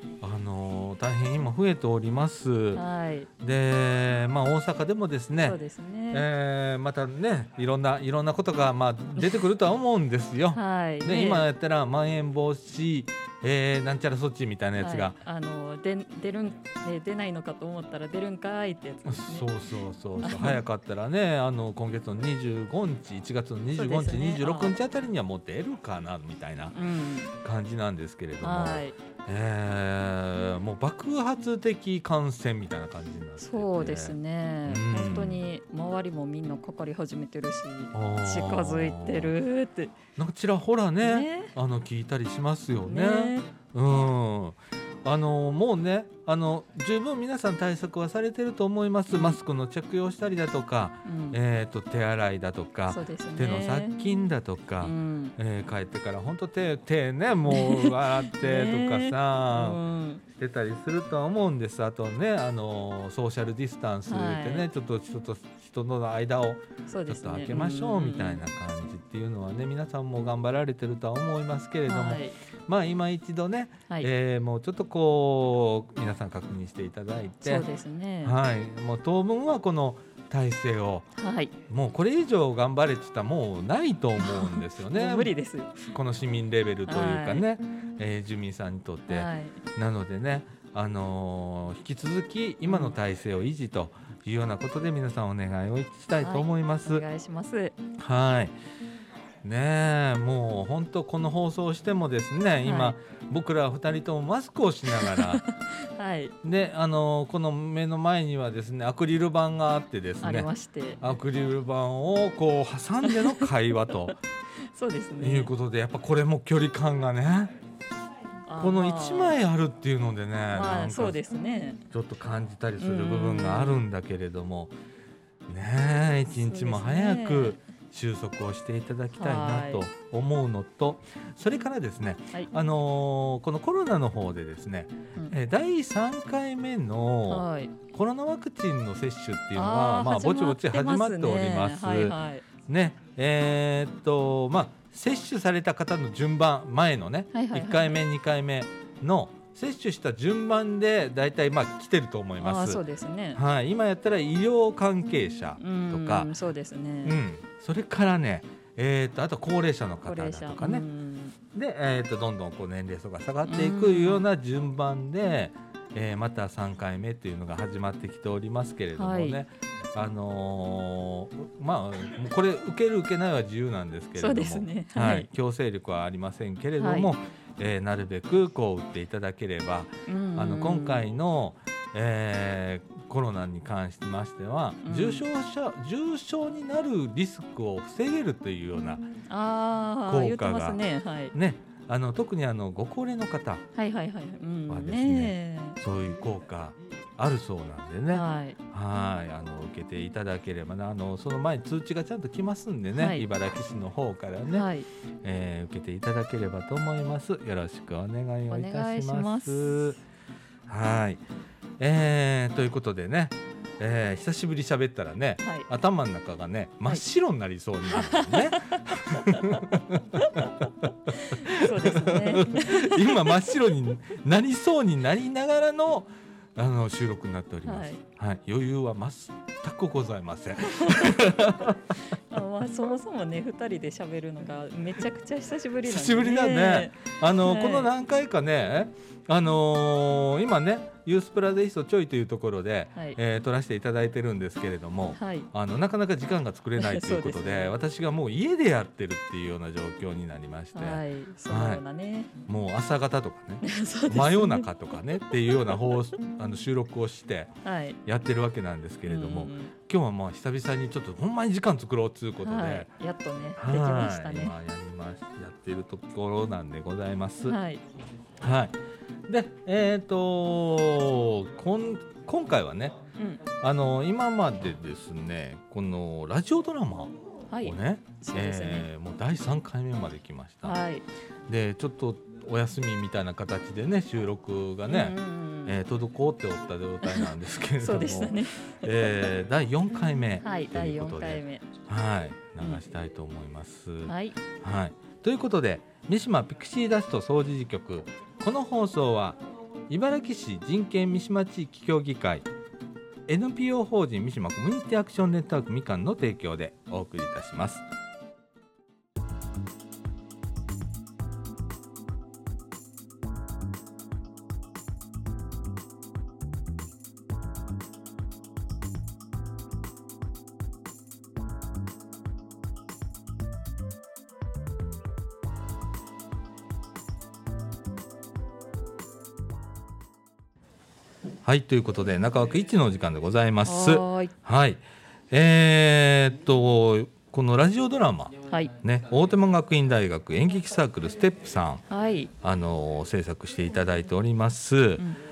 あのー大変今増えておりますはいでまあ大阪でもですねそうですねえーまたねいろんないろんなことがまあ出てくるとは思うんですよ。はいね、今やったらまん延防止、えーなんちゃら措置みたいなやつはがい、あので出るんね出ないのかと思ったら出るんかーいってやつですそねうそうそう そう早かったらねあの今月の25日1月の25そうです日、ね26日あたりにはもう出るかなみたいなうん感じなんですけれども、はいえーもう爆発的感染みたいな感じになっててそうですね、うん本当に周りもみんなかかり始めてるしあー近づいてるってなんかちらほらねねあの聞いたりしますよねねうん。あのもうねあの十分皆さん対策はされてると思います、うんマスクの着用したりだとか、うんえー、と手洗いだとか、そうですね手の殺菌だとうか、ん、えー帰ってから本当手手ねもう洗ってとかさ、 うんしてたりするとは思うんですあとねあのソーシャルディスタンスでね、はいちょっと人と人の間をそちょうでっすとね開けましょうみたいんな感じっていうのはね皆さんも頑張られてるとは思いますけれども、はい、まあ今一度ねはいえーもうちょっとこう皆さん確認していただいて、そうですねははい、もう当分はこの体制をい、もうこれ以上頑張れって言ったらもうないと思うんですよねもう 無理ですよ、この市民レベルというかね、えー住民さんにとって、はい、なのでね、あのー引き続き今の体制を維持というようなことで皆さんお願いをしたいと思います。おはい願いしますねえもう本当この放送をしてもですね今、はい僕ら2人ともマスクをしながら。はい、で、あのこの目の前にはですねアクリル板があってですありねましてアクリル板をこう挟んでの会話 とそうですねいうことでやっぱこれも距離感がねあーこのまあ1枚あるっていうのでね、まなあんそうかですねちょっと感じたりする部分があるんだけれどもねえ一日も早そうですくね収束をしていただきたいなとはい思うのとそれからですね、はいあのーこのコロナの方でですね、うんえー第3回目の、はいコロナワクチンの接種っていうのはあーまあ、ぼちぼち始まっております。ねねはいはいえーっとまあ接種された方の順番前のね、はいはいはい1回目2回目の接種した順番でだいたいまあ来てると思いあまーすそう。ですね。はい、今やったら医療関係者とかう、んそうですうねん。それからね、えーっとあと高齢者の方高だ齢者とかね、うんで、えー、とどんどんこう年齢層が下がっていくような順番で、えーまた3回目というのが始まってきておりますけれどもね、はあのーまあもうこれ受ける受けないは自由なんですけれどそもうですねははいい、強制力はありませんけれども、はえーなるべくこう打っていただければ、うんあの今回の、えーコロナに関しましては、うん重症者重症になるリスクを防げるというような、ああ言効って果がますね、はい、ね、あの特にあのご高齢の方はいはいはいうんはですねねそういう効果あるそうなんでね、はいはい、あの受けていただければな、あのその前に通知がちゃんと来ますんでね、はい茨城市の方からね、はいえー受けていただければと思います。よろしくお願いをいたしお願いしま。ますすはい、えーということでね、えー久しぶり喋ったらね、はい頭の中がね真っ白になりそうになるんだよね。そうです ね今真っ白になりそうになりながらのあの収録になっております。はい、余裕は全くございま せん。あまあそもそもね二人で喋るのがめちゃくちゃ久しぶりなんで、ね、久しぶりだねあの、はいこの何回かね、あのー今ねユースプラデイストちょいというところで、はいえー撮らせていただいてるんですけれども、はいあのなかなか時間が作れ ないということそでうですね私がもう家でやってるっていうような状況になりまして、はいそうようなね、 もう朝方とかねそうですね真夜中とかねっていうような放送あの収録をしてはいやってるわけなんですけれども、うん今日はまあ久々にちょっとほんまに時間作ろうということで。はい、やっとねできましたはいね今やりましやってるところなんでございます。はいはい、でえっ、とこん今回はねうんあの今までですねこのラジオドラマをね,、はい、そうですねえーもう第3回目まで来ました、はいでちょっとお休みみたいな形でね収録がね、うんうんうんえー滞っておった状態なんです けれどそうも、でしたねえー第4回目とはい第いうこ四と回で、目はい、流したいと思います。はいはい、ということで三島ピクシーダスト総除事局この放送は茨城市人権三島地域協議会 NPO 法人三島コミュニティアクションネットワークみかんの提供でお送りいたします。はいということで中枠一のお時間でございます。はーいはい、えーっとこのラジオドラマはいね大手間学院大学演劇サークルステップさんはいあの制作していただいております、ん